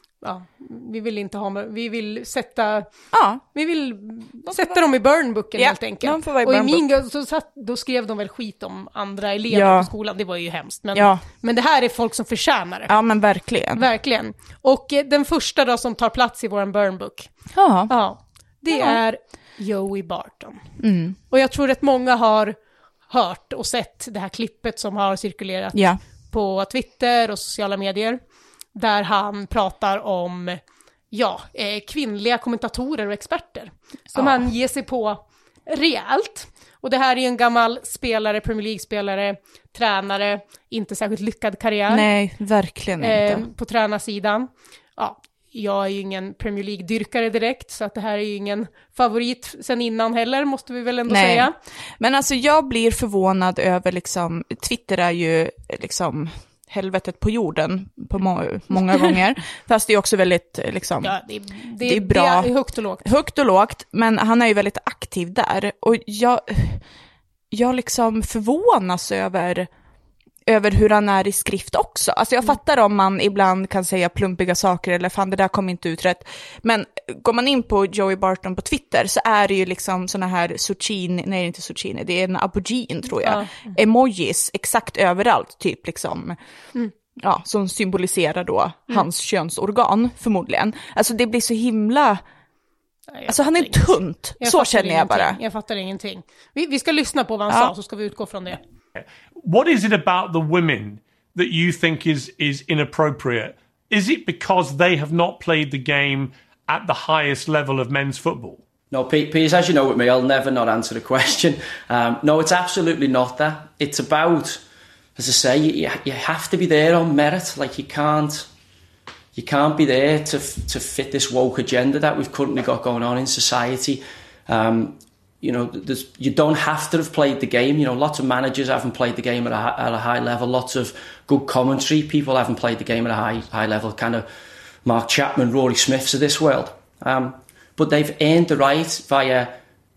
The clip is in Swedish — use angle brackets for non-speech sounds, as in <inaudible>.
ja, vi vill inte ha, med- vi vill sätta, Ja. vi vill sätta dem i burn booken Ja, helt enkelt. de får vara i och i burn min grej så satt, då skrev de väl skit om andra elever Ja. på skolan, det var ju hemskt. Men, Ja. men det här är folk som förtjänar det. ja, men verkligen. Verkligen. Och eh, den första då som tar plats i våran burn book, Ja. Mm. ja, det är Joey Barton. Och jag tror att många har hört och sett det här klippet som har cirkulerat Ja. på Twitter och sociala medier där han pratar om ja, eh, kvinnliga kommentatorer och experter som Ja. han ger sig på rejält. Och det här är ju en gammal spelare, Premier League-spelare, tränare, inte särskilt lyckad karriär Nej, verkligen eh, inte. på tränarsidan. Ja, jag är ju ingen Premier League-dyrkare direkt, så att det här är ju ingen favorit sen innan heller, måste vi väl ändå Nej. säga. Men alltså jag blir förvånad över liksom, Twitter är ju liksom helvetet på jorden på må- <laughs> många gånger. Fast det är också väldigt eh, liksom, Ja, det, det, är bra. Det är högt och lågt. högt och lågt, men han är ju väldigt aktiv där. Och jag, jag liksom förvånas över, över hur han är i skrift också. Alltså jag fattar om man ibland kan säga plumpiga saker eller fan det där kom inte ut rätt. Men går man in på Joey Barton på Twitter så är det ju liksom sådana här zucchini, nej inte zucchini, det är en aubergine tror jag. Emojis exakt överallt, typ liksom ja, som symboliserar då hans könsorgan förmodligen. Alltså det blir så himla, jag alltså han är tunt, Jag så fattar känner jag bara. ingenting. Jag fattar ingenting. Vi, vi ska lyssna på vad han Ja. sa, så ska vi utgå från det. what is it about the women that you think is is inappropriate? Is it because they have not played the game at the highest level of men's football? No, Pete, Pete, as you know with me, I'll never not answer the question. <laughs> Um, no, it's absolutely not that. It's about, as I say, you, you have to be there on merit. Like you can't, you can't be there to f- to fit this woke agenda that we've currently got going on in society. Um, you know, there's, you don't have to have played the game. You know, lots of managers haven't played the game at a, hi- at a high level. Lots of good commentary people haven't played the game at a high high level. Kind of Mark Chapman, Rory Smiths of this world. Um, but they've earned the right via,